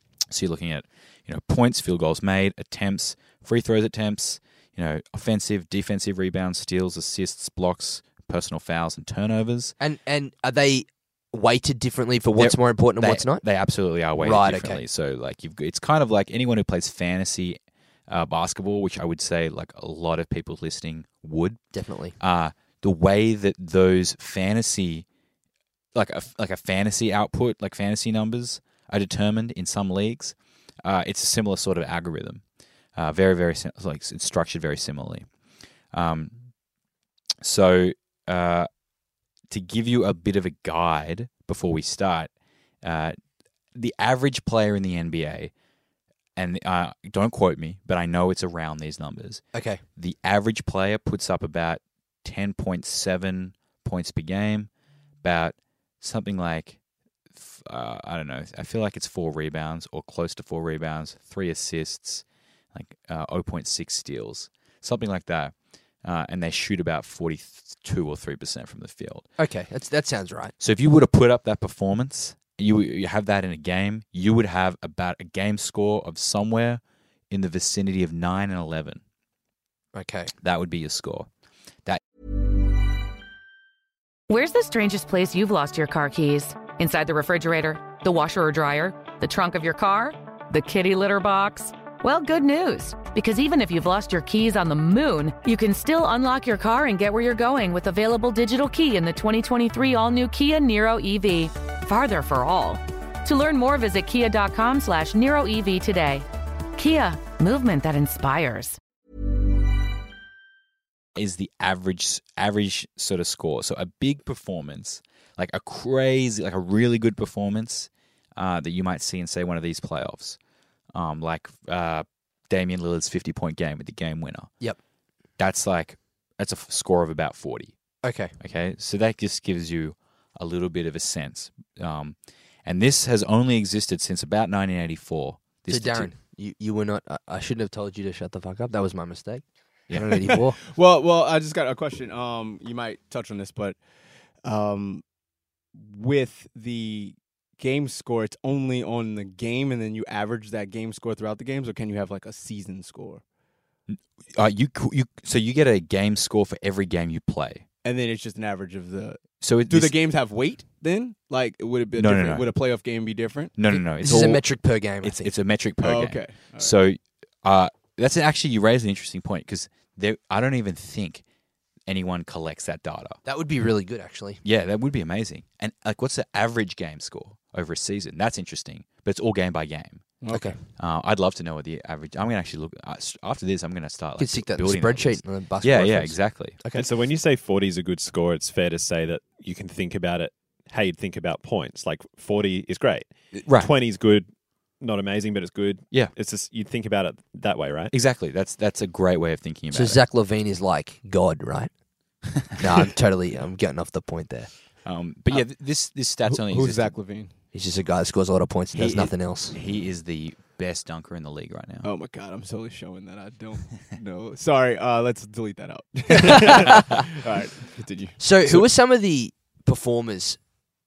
So you're looking at, you know, points, field goals made, attempts, free throws attempts, you know, offensive, defensive rebounds, steals, assists, blocks, personal fouls, and turnovers. And and are they weighted differently for what's They're- more important and they, what's not? They absolutely are weighted Right, okay. differently. So like you've it's kind of like anyone who plays fantasy uh, basketball, which I would say like a lot of people listening would. Definitely. Uh, the way that those fantasy, like a like a fantasy output, like fantasy numbers are determined in some leagues, uh, it's a similar sort of algorithm. Uh, very very sim- like it's structured very similarly. Um, so uh, to give you a bit of a guide before we start, uh, the average player in the NBA, and uh, don't quote me, but I know it's around these numbers. Okay. The average player puts up about 10.7 points per game, about something like, f- uh, I don't know, I feel like it's four rebounds or close to four rebounds, three assists, like uh, 0.6 steals, something like that. Uh, and they shoot about 42 or 3% from the field. Okay. That's that sounds right. So if you would have put up that performance, you you have that in a game, you would have about a game score of somewhere in the vicinity of nine and eleven. Okay. That would be your score. Where's the strangest place you've lost your car keys? Inside the refrigerator, the washer or dryer, the trunk of your car, the kitty litter box? Well, good news, because even if you've lost your keys on the moon, you can still unlock your car and get where you're going with available digital key in the 2023 all-new Kia Niro EV. Farther for all. To learn more, visit kia.com slash Niro EV today. Kia, movement that inspires. Is the average average sort of score. So a big performance, like a crazy, like a really good performance uh, that you might see in say one of these playoffs, um, like uh, Damian Lillard's fifty point game with the game winner. Yep. That's like that's a f- score of about forty. Okay. Okay, so that just gives you a little bit of a sense. Um, and this has only existed since about 1984. This So Darren, stati- you, you were not. I, I shouldn't have told you to shut the fuck up. That was my mistake. Yeah. Yeah. Not 84. Well, well, I just got a question. Um, you might touch on this, but um, with the game score, it's only on the game, and then you average that game score throughout the games, or can you have like a season score? uh, you cou- you so you get a game score for every game you play. And then it's just an average of the. So it, Do the this- games have weight then? Like, would it be No, no, different? no. Would a playoff game be different? No, no, no. It's this is a all- metric per game. I It's think. it's a metric per Oh, game. okay. All right. So uh, that's actually you raise an interesting point because I don't even think anyone collects that data. that would be really good, actually. Yeah, that would be amazing. And like, what's the average game score over a season? That's interesting, but it's all game by game. Okay. Uh, I'd love to know what the average. I'm gonna actually look uh, s- after this. I'm gonna start You like, can stick that in the building spreadsheet list. and then bus yeah, yeah, reference. exactly. Okay. And so when you say 40 is a good score, it's fair to say that you can think about it how you'd think about points. Like 40 is great. Uh, Right. 20 is good, not amazing, but it's good. Yeah. It's just, you'd think about it that way, right? Exactly. That's that's a great way of thinking about So it. Zach Levine is like God, right? no, I'm totally. I'm getting off the point there. Um, but yeah, uh, th- this this stat's only who's existed- Zach Levine? He's just a guy that scores a lot of points and does He- nothing else. He is the best dunker in the league right now. Oh my god, I'm totally showing that I don't know. Sorry, uh, let's delete that out. All right, continue. So, who are some of the performers